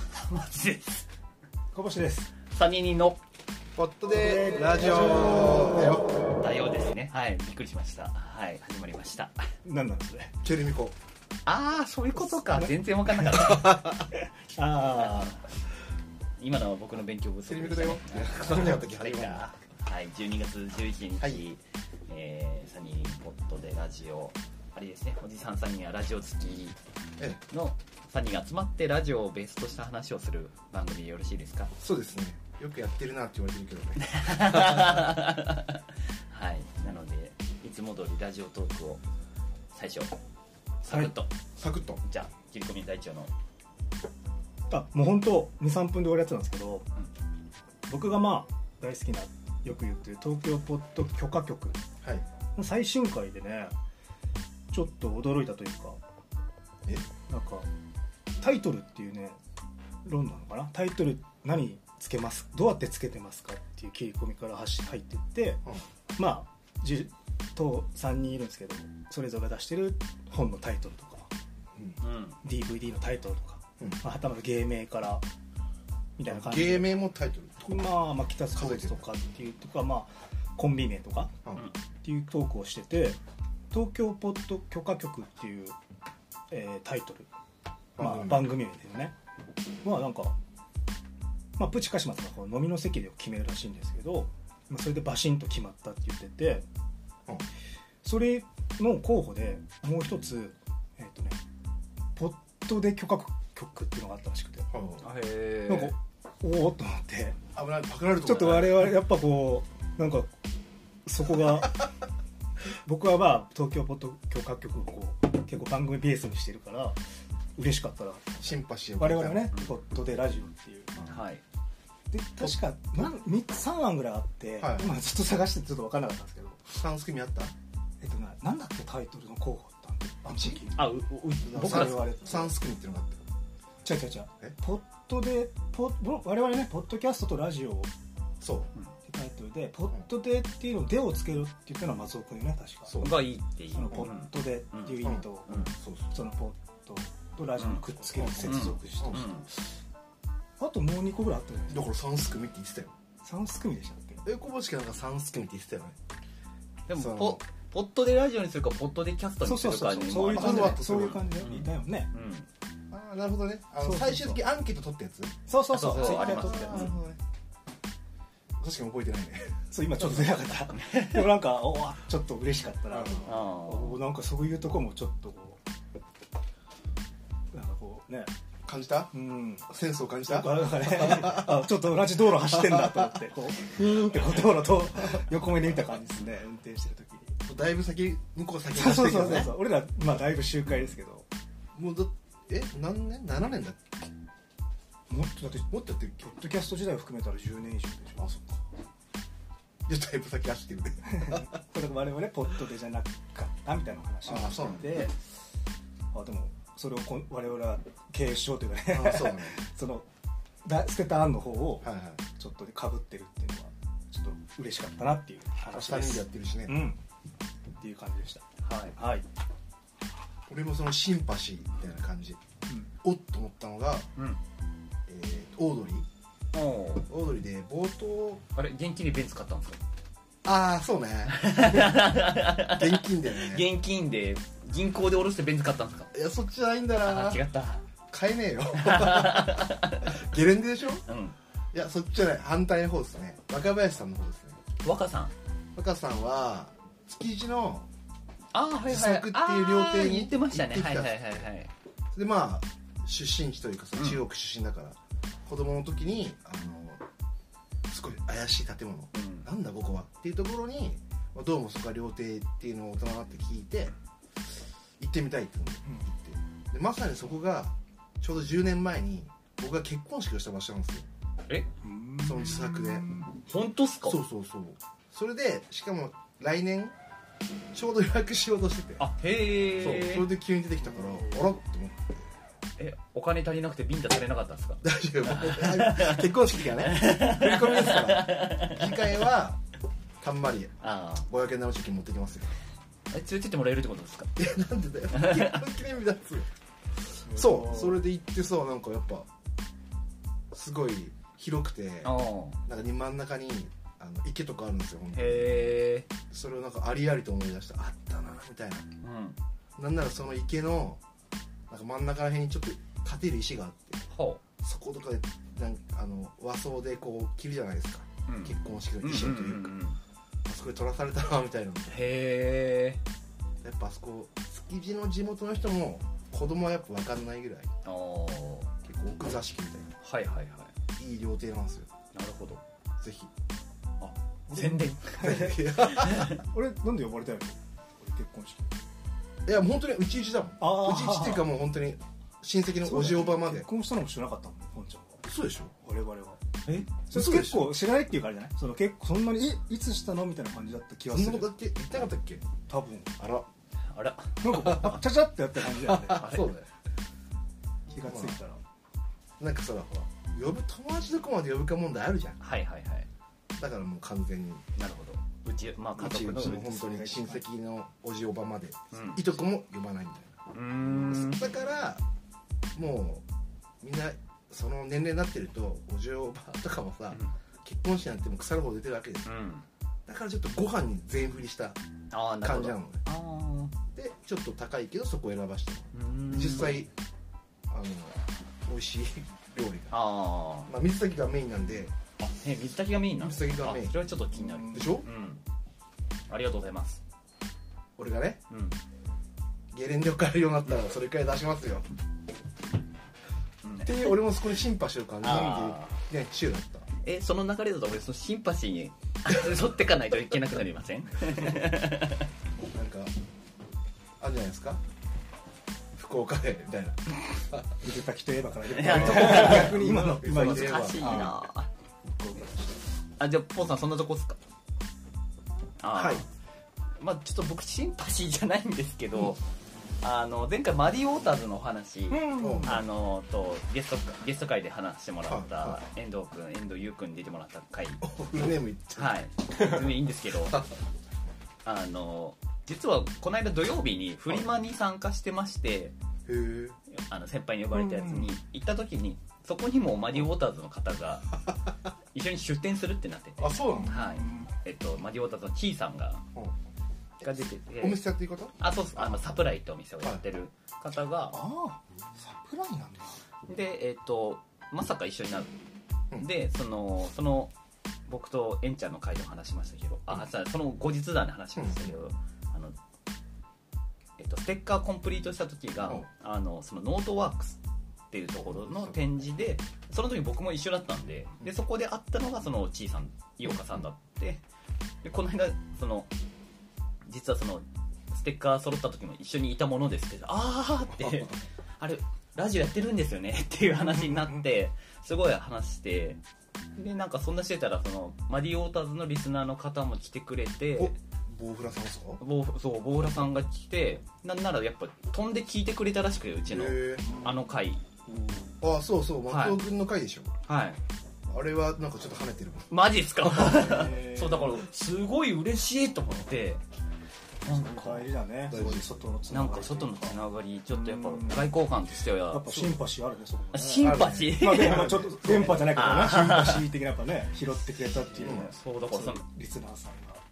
マジです。かぼしです。三人のポットでラジオ。だよ。対応ですね。はい、びっくりしました。はい、始まりました。何なんそれ。チェルミコ。あー、そういうことか。全然わかんなかった。あ今のは僕の勉強不足チェルミコだよ。それだそれか。はい、12月11日、はい。えー、サニーポットでラジオ、あれですね、おじさん3人はラジオ付きええ。の3人が集まってラジオをベースとした話をする番組でよろしいですか？そうですね。よくやってるなって言われてるけどね。はい、なのでいつも通りラジオトークを最初サクッと、サクッと。じゃあ切り込み隊長の。ーあもう本当23分で終わるやつなんですけど、僕がまあ大好きなよく言ってる東京ポッド許可局。はい。の最新回でねちょっと驚いたというかえ？なんかタイトルっていうね論なのかな？タイトル何つけます？どうやってつけてますかっていう切り込みから走入っていって、まあじと3人いるんですけどそれぞれが出してる本のタイトルとかうん。うん DVD のタイトルとか、うん。まあ、はたまた芸名からみたいな感じ芸名もタイトルまあ、まあ北スポーツとかっていうとか、まあ、コンビ名とかうん。っていうトークをしてて東京ポッド許可局っていう、えータイトル、まあ、番番組名ですよね。まあなんか、まあ、プチカシマとかこう飲みの席で決めるらしいんですけど、まあ、それでバシンと決まったって言ってて、うん。それの候補でもう一つえっ、とねポッドで許可局っていうのがあったらしくて。はいへなんかおおっと思って。危ないパクられるちょっと我々やっぱこうなんかそこが僕はまあ東京ポッド許可局をこう結構番組ベースにしてるから嬉しかったらシンパシーを我々はねポッドでラジオっていう。はい。で確かなん3つ3案ぐらいあって、はい。今ずっと探しててちょっと分からなかったんですけど。サンスクミあった？えっとななんだっけタイトルの候補あったんであの時あうう僕らサン我々サンスクミっていうのがあっ違う違う違う。え？ポッドでポぼ我々ねポッドキャストとラジオたそう。ってタイトルでポッドでっていうのを「で」をつけるって言ったのは松尾君よね確か。そう。がいいっていう。そのポッドでっていう意味と、うん。そうそのポッドとラジオにくっつける接続して、あともう2個ぐらいあったんですだからサンスクミって言ってたよ。3すくみでしたっけえ小星なんかサンスクミって言ってたよね。そのでもポポットでラジオにするかポットでキャストにするかにそういう感じ。でそういう感じでうん。いたよね、うんああなるほどね。あのそうそうそう。最終的にアンケート取ったやつ？そうそうそう。そうそうツイッター撮ってなるほどね確かに覚えてないね。そう今ちょっと出なかった。でもなんかおわちょっと嬉しかったな。うん。あー。おなんかそういうとこもちょっとね。感じた？うん。センスを感じた？なね。あちょっと同じ道路走ってんだと思ってこうふーんってこう道路と横目で見た感じですね。運転してる時に。だいぶ先向こう先にそう走ってるけどね。そうそうそう俺らまあだいぶ周回ですけど。もうだえ何年？7年だっもっとだってけもっとやってるっけポッドキャスト時代を含めたら10年以上でしょ。あそっか。いやだいぶ先走ってるね。これ我々ポッドでじゃなかったみたいな話をあそうなんだ。してあでもそれをこん我々は継承というかね。あそうだ。ね そのだ捨てた案の方をちょっとかぶってるっていうのはちょっと嬉しかったなっていう話2で人ですやってるしね、うん。っていう感じでした。はい。はい、俺もそのシンパシーみたいな感じ。うん。おっと思ったのが、うん。えーオードリー。おーオードリーで冒頭。あれ現金でベンツ買ったんですか？ああそうね。現金だよね。現金で銀行で下ろしてベンツ買ったんですか？いやそっちじゃないんだな。あ違った。買えねえよ。ゲレンデでしょ？うん。いやそっちじゃない。反対の方ですね。若林さんの方ですね。若さん？若さんは築地のあーはいはい。自作っていう料亭にあー言ってましたね。はいはいはいはい。でまあ出身地というかそのうん。中国出身だから、子供の時にあのすごい怪しい建物。うん。なんだここは？っていうところにまあどうもそこは料亭っていうのを大人になって聞いて行ってみたいって言って。でまさにそこがちょうど10年前に僕が結婚式をした場所なんですよ。え？その自作で。本当っすか？そうそうそう。それでしかも来年ちょうど予約しようとしてて。あへそうえそれで急に出てきたからあら？って思って。えお金足りなくてビンタされなかったんですか？大丈夫。結婚式がね。振り込みですから。次回はたんまりああ500円のチキン持ってきますよ。え連れてってもらえるってことですか？いやなんでだよ。結婚記念日だっつうそうそれで行ってさなんかやっぱすごい広くてああなんか真ん中にあの池とかあるんですよ本当に。へえそれをなんかありありと思い出したあったなみたいな。うん。なんならその池のなんか真ん中ら辺にちょっと立てる石があってほそことかでなんかあの和装でこう着るじゃないですか、う、うん、結婚式の衣装というか、んんんん。あそこで撮らされたなみたいな。へえやっぱあそこ築地の地元の人も子供はやっぱ分かんないぐらいああは結構奥座敷みたいいはいはいない。い料亭なんですよ。なるほどぜひ。あ宣伝。俺なんで呼ばれたの俺結婚式。いや本当にうちうちだもん。うちうちっていうかもう本当に親戚のおじおばまで。結婚したのも知らなかったもん本ちゃんは。そうでしょ。我々はえそれ結構知らないっていうからじゃない？その結構そんなにえいつしたのみたいな感じだった気がする。そんなことだって言ってなかったっけ？多分。あら。あら。なんかあちゃちゃってやった感じだよね。そうだよ。気がついたら。な。んかさほら呼ぶ友達どこまで呼ぶか問題あるじゃん。はいはいはい。だからもう完全に。なるほど。うちまあ家族のうちの本当に親戚のおじおばまで。うん。いとこも呼ばないみたいうーん。なだからもうみんなその年齢になってるとおじおばとかもさ結婚式なんてもう腐るほど出てるわけですよ。うん。だからちょっとご飯に全振りした感じなのね。あでちょっと高いけどそこを選ばして実際あの美味しい 料理が、あまあ、水炊きがメインなんで。あ水炊きがメインなの水炊きがメイン。あそれはちょっと気になる。でしょ？うん。ありがとうございます。俺がねうん。ゲレンデを買えるようになったらそれくらい出しますよ。うんっていう 俺もそこにシンパシーを感じたあ意味でねチューだった。えその流れだと俺そのシンパシーに 沿ってかないといけなくなりません？なんかあるじゃないですか？福岡でみたいな。水炊きといえばから 逆に今の。今の難しいな。あじゃあポンさんそんなとこっすか？はい。まあちょっと僕シンパシーじゃないんですけど、あの前回マディ・ウォーターズのお話、うん。あのとゲストゲスト会で話してもらっはい。たは遠藤君遠藤優君に出てもらった回。はい。全然いいんですけど あの実はこの間土曜日にフリマに参加してましてあの先輩に呼ばれたやつに行った時にそこにもマディ・ウォーターズの方が一緒に出店するってなってて。あそうなの？はい。えっとマディ・ウォーターズの T さんがうんが出てて。お店やっていいこと？あそうあのサプライってお店をやってる方が、ああサプライなんだでえっ、とまさか一緒になる、うん。でそのその僕とエンちゃんの会でも話しましたけど、あさその後日談で話しましたけど、あのえっとステッカーコンプリートした時が、う。んあのそのノートワークスっていうところの展示でその時僕も一緒だったんで。でそこで会ったのがそのちいさん井岡さんだって。でこの間その実はそのステッカー揃った時も一緒にいたものですってああってあれラジオやってるんですよね？っていう話になってすごい話してでなんかそんなしてたらそのマディ・オーターズのリスナーの方も来てくれておボウフラさんですか？ボーそうボーラさんが来てなんならやっぱ飛んで聞いてくれたらしくてうちのあの回。あそうそうはい。松尾君の回でしょ？はい。あれはなんかちょっと跳ねてるマジっすか？そうだからすごい嬉しいと思ってなんか大事だね。外のつながり。なんか外のつながりちょっとやっぱうん外交官としてやはっぱシンパシーあるねそこもね。シンパシーまあでもちょっと 電波じゃないけどね。シンパシー的なやっぱね拾ってくれたっていうね。そうだからそのリスナーさんが。